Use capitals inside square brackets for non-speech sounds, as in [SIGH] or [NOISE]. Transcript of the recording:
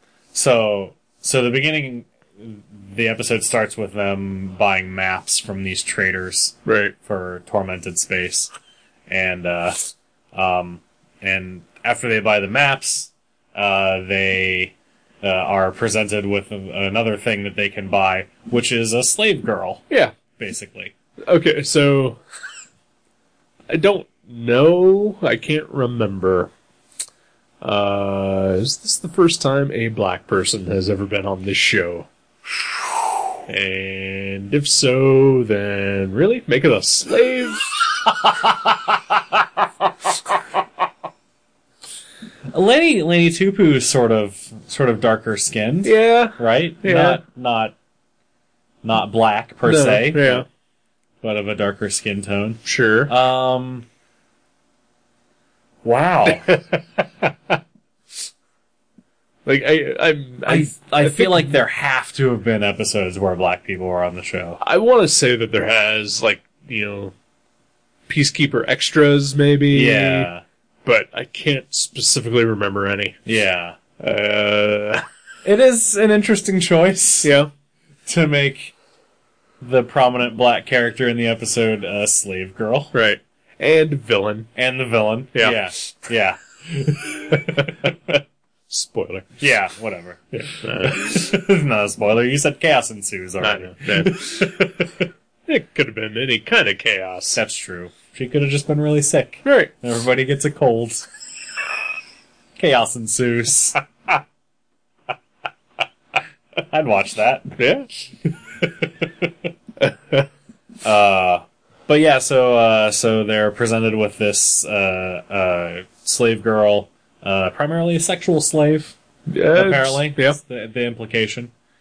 So so the beginning the episode starts with them buying maps from these traders Right. for tormented space and uh um and after they buy the maps uh they uh, are presented with a- another thing that they can buy which is a slave girl Yeah. basically Okay, so. I don't know. I can't remember. Uh, is this the first time a black person has ever been on this show? And if so, then really? Make it a slave? Lenny Lenny Tupu is sort of sort of darker skinned Yeah. right Yeah. not not not black per No, se Yeah. but of a darker skin tone Sure. Um. Wow. [LAUGHS] like I, I, I I, I feel like there have to have been episodes where black people were on the show. I want to say that there has like you know, peacekeeper extras maybe. Yeah. But I can't specifically remember any. Yeah. Uh. It is an interesting choice Yeah. to make the prominent black character in the episode a slave girl Right. And villain. and the villain. Yeah. Yeah. Yeah. Spoiler. Uh, Yeah, whatever. [LAUGHS] Not a spoiler. You said chaos ensues I already. know. [LAUGHS] it could have been any kind of chaos. That's true. She could have just been really sick. Right. Everybody gets a cold. Chaos [LAUGHS] ensues. I'd watch that. Yeah. But yeah, so uh, so they're presented with this uh, uh, slave girl, uh, primarily a sexual slave, Yeah, apparently. Yeah. That's the, the implication.